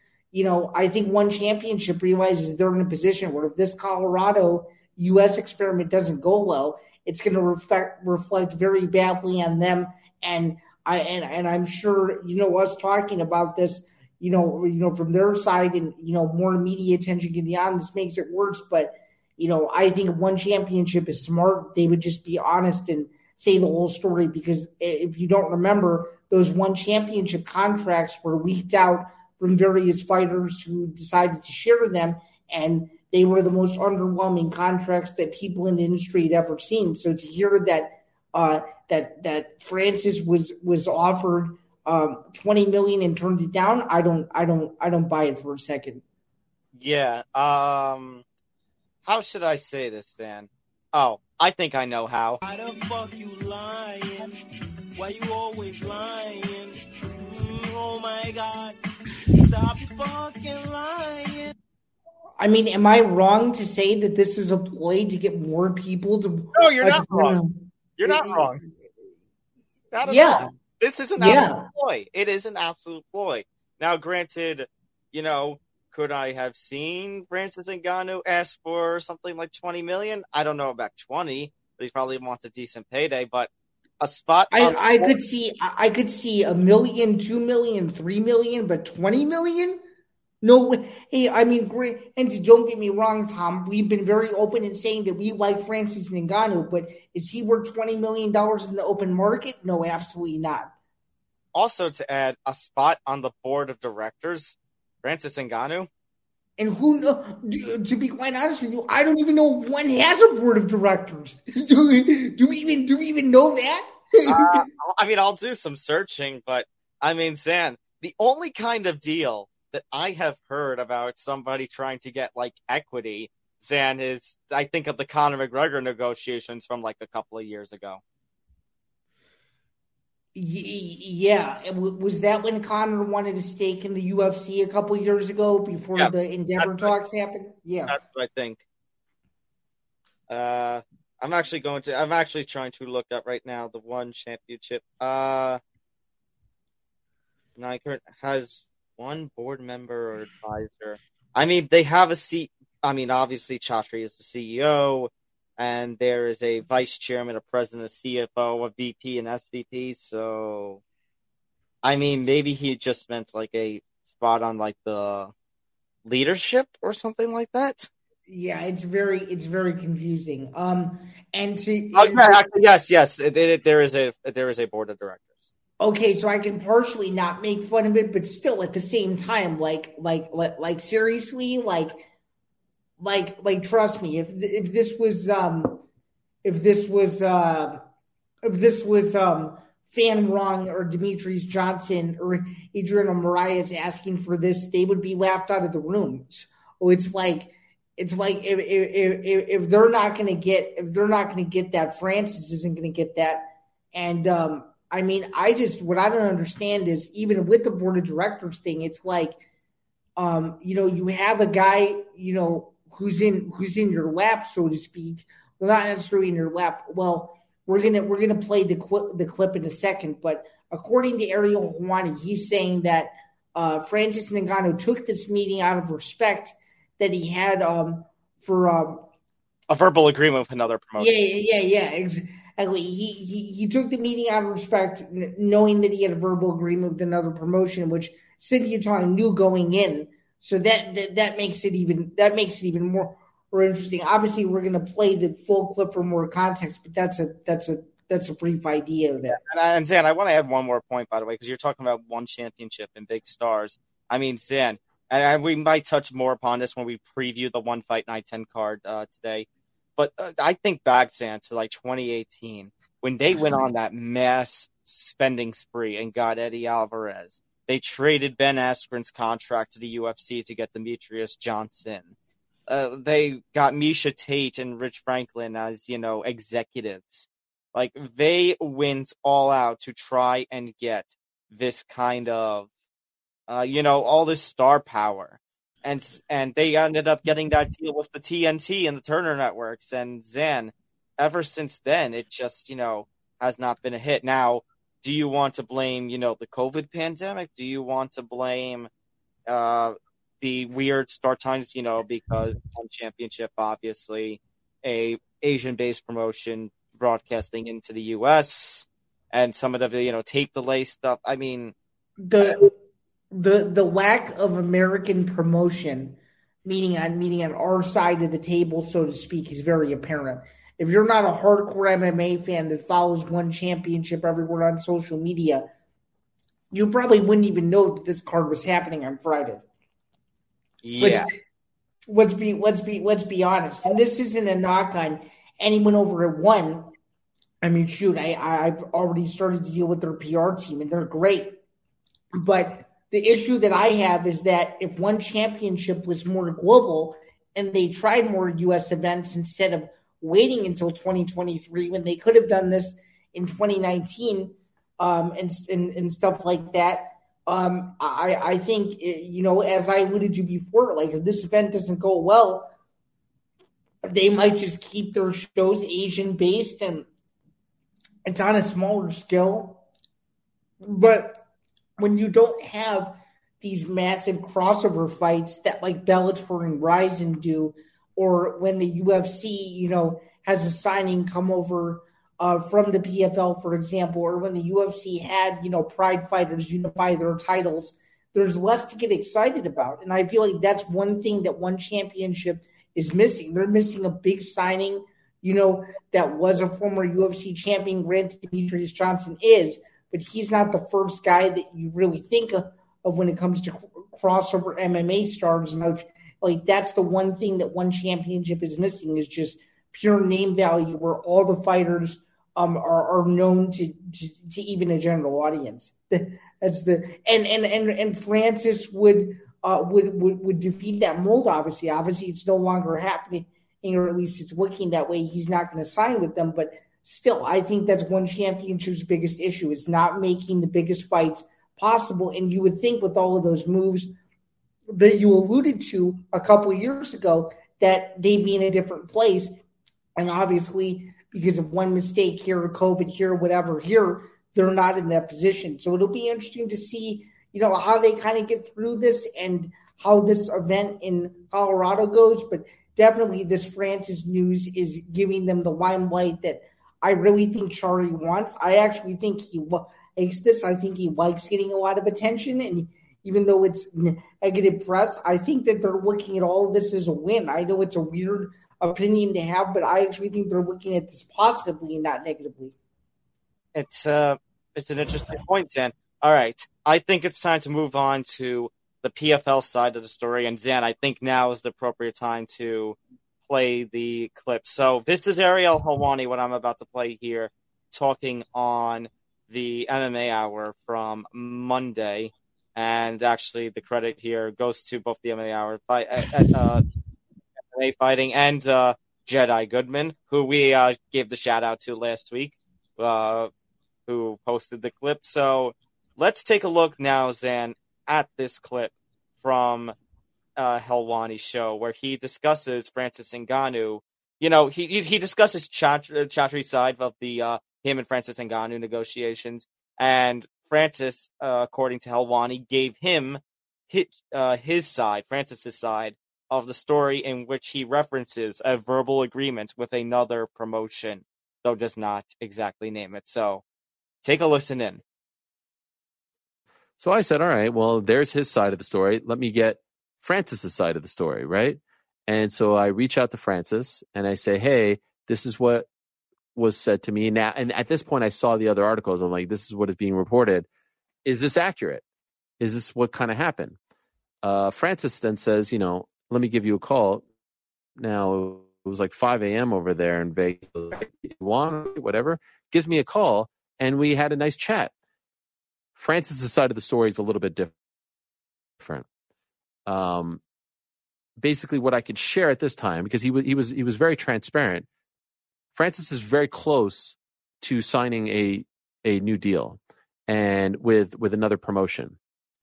you know I think one championship realizes they're in a position where if this Colorado U.S. experiment doesn't go well, it's going to reflect reflect very badly on them. And I and and I'm sure you know us talking about this. You know, you know, from their side, and you know, more media attention getting on this makes it worse. But you know, I think one championship is smart. They would just be honest and say the whole story because if you don't remember, those one championship contracts were leaked out from various fighters who decided to share them, and they were the most underwhelming contracts that people in the industry had ever seen. So to hear that uh, that that Francis was was offered um, twenty million and turned it down, I don't I don't I don't buy it for a second. Yeah. Um how should I say this then? Oh, I think I know how. Why the fuck you lying? Why you always lying? Mm, oh my god. Stop fucking lying. I mean, am I wrong to say that this is a ploy to get more people to? No, you're not wrong. You're not wrong. Not yeah. All. This is an Yeah. absolute ploy. It is an absolute ploy. Now, granted, you know, could I have seen Francis Ngannou ask for something like 20 million? I don't know about 20, but he probably wants a decent payday. But a spot. I, I could see I could see a million, two million, three million, but twenty million? No way. Hey, I mean, great. And don't get me wrong, Tom. We've been very open in saying that we like Francis Ngannou, but is he worth twenty million dollars in the open market? No, absolutely not. also to add a spot on the board of directors. Francis Ngannou. And who To be quite honest with you, I don't even know if one has a board of directors. do, we, do we even do we even know that? Uh, I mean, I'll do some searching, but I mean, Zain, the only kind of deal that I have heard about somebody trying to get like equity, Zain, is I think of the Conor McGregor negotiations from like a couple of years ago. Yeah, was that when Connor wanted a stake in the UFC a couple of years ago before Yeah, the Endeavor talks happened? Yeah. That's what I think. Uh, I'm actually going to. I'm actually trying to look up right now the one championship. Uh, Nike has one board member or advisor. I mean, they have a seat. I mean, obviously, Chatri is the CEO, and there is a vice chairman, a president, a CFO, a VP, and SVP. So, I mean, maybe he just meant like a spot on like the leadership or something like that. Yeah, it's very it's very confusing. Um and to Oh, yeah, to- actually, yes, yes. It, it, there is a there is a board of directors. Okay, so I can partially not make fun of it, but still at the same time, like like like, like seriously, like like like trust me, if if this was um if this was uh if this was um Fan Wrong or Demetrious Johnson or Adriano Moraes asking for this, they would be laughed out of the rooms. So it's like it's like if if if, if they're not going to get if they're not going to get that, Francis isn't going to get that. And um, I mean, I just what I don't understand is even with the board of directors thing, it's like, um, you know, you have a guy, you know, who's in who's in your lap, so to speak. Well, not necessarily in your lap. Well, we're gonna we're gonna play the clip the clip in a second, but according to Ariel Helwani, he's saying that uh, Francis Ngannou took this meeting out of respect that he had um, for um, A verbal agreement with another promoter. yeah, yeah, yeah, yeah. Exactly. He, he he took the meeting out of respect, knowing that he had a verbal agreement with another promotion, which Sityodtong knew going in. So that, that that makes it even that makes it even more more interesting. Obviously, we're going to play the full clip for more context, but that's a that's a that's a brief idea of it. And, and Zain, I want to add one more point, by the way, because you're talking about one championship and big stars. I mean, Zain, and we might touch more upon this when we preview the one fight night 10 card uh, today. But uh, I think back, Zain, to like 2018 when they went on that mass spending spree and got Eddie Alvarez. They traded Ben Askren's contract to the UFC to get Demetrious Johnson. uh, they got Miesha Tate and Rich Franklin as you know executives. Like they went all out to try and get this kind of, uh, you know, all this star power, and and they ended up getting that deal with the TNT and the Turner networks and Zain. Ever since then, it just you know has not been a hit. Now, do you want to blame you know the COVID pandemic? Do you want to blame uh, the weird start times? You know, because one championship, obviously, a Asian based promotion broadcasting into the U.S. and some of the you know tape delay stuff. I mean, the the the lack of American promotion, meaning on meaning on our side of the table, so to speak, is very apparent. If you're not a hardcore MMA fan that follows one championship everywhere on social media, you probably wouldn't even know that this card was happening on Friday. yeah, Let's, let's be let's be let's be honest. And this isn't a knock on anyone over at one. I mean, shoot, I I've already started to deal with their PR team, and they're great. But the issue that I have is that if one championship was more global and they tried more U.S. events instead of waiting until 2023 when they could have done this in 2019 um, and, and and stuff like that. Um, I I think you know, as I alluded to before, like if this event doesn't go well, they might just keep their shows Asian based and it's on a smaller scale. But when you don't have these massive crossover fights that like Bellator and Rizin do, or when the UFC, you know, has a signing come over uh, from the PFL, for example, or when the UFC had, you know, Pride fighters unify their titles, there's less to get excited about. And I feel like that's one thing that one championship is missing. They're missing a big signing, you know, that was a former UFC champion. Granted, Demetrious Johnson is, but he's not the first guy that you really think of, when it comes to crossover MMA stars. And I've, like that's the one thing that one championship is missing is just pure name value, where all the fighters um, are, are known to, to to even a general audience. That's the and and and and Francis would uh, would, would would defeat that mold. Obviously, obviously, it's no longer happening, or at least it's looking that way. He's not going to sign with them, but still, I think that's one championship's biggest issue is not making the biggest fights possible. And you would think with all of those moves that you alluded to a couple years ago that they'd be in a different place. And obviously, because of one mistake here or COVID here, whatever here, they're not in that position. So it'll be interesting to see, you know, how they kind of get through this and how this event in Colorado goes. But definitely, this Francis news is giving them the limelight that I really think Chatri wants. I actually think he likes this. I think he likes getting a lot of attention. And even though it's negative press, I think that they're looking at all this as a win. I know it's a weird opinion to have, but I actually think they're looking at this positively and not negatively. it's uh it's an interesting point, Dan. All right, I think it's time to move on to the PFL side of the story, and Dan, I think now is the appropriate time to play the clip. So this is Ariel Helwani, what I'm about to play here, talking on the MMA Hour from Monday, and actually the credit here goes to both the MMA Hour by at, uh, MMA Fighting and uh, Jed I. Goodman, who we uh, gave the shout out to last week, uh, who posted the clip. So let's take a look now, Zain, at this clip from uh, Helwani's show where he discusses Francis Ngannou. You know, he he, discusses Chat- Chatri's side of the uh, him and Francis Ngannou negotiations, and Francis, uh, according to Helwani, gave him his, uh, his side, Francis's side of the story in which he references a verbal agreement with another promotion, though does not exactly name it. So take a listen in. So I said, all right, well, there's his side of the story. Let me get Francis's side of the story, right? And so I reach out to Francis and I say, hey, this is what was said to me. Now, and at this point, I saw the other articles. I'm like, this is what is being reported. Is this accurate? Is this what kind of happened? Uh, Francis then says, you know, let me give you a call. Now it was like 5 a.m. over there in Vegas. Want whatever? Gives me a call, and we had a nice chat. Francis's side of the story is a little bit different. Um, basically what I could share at this time because he was he was he was very transparent. Francis is very close to signing a a new deal and with with another promotion.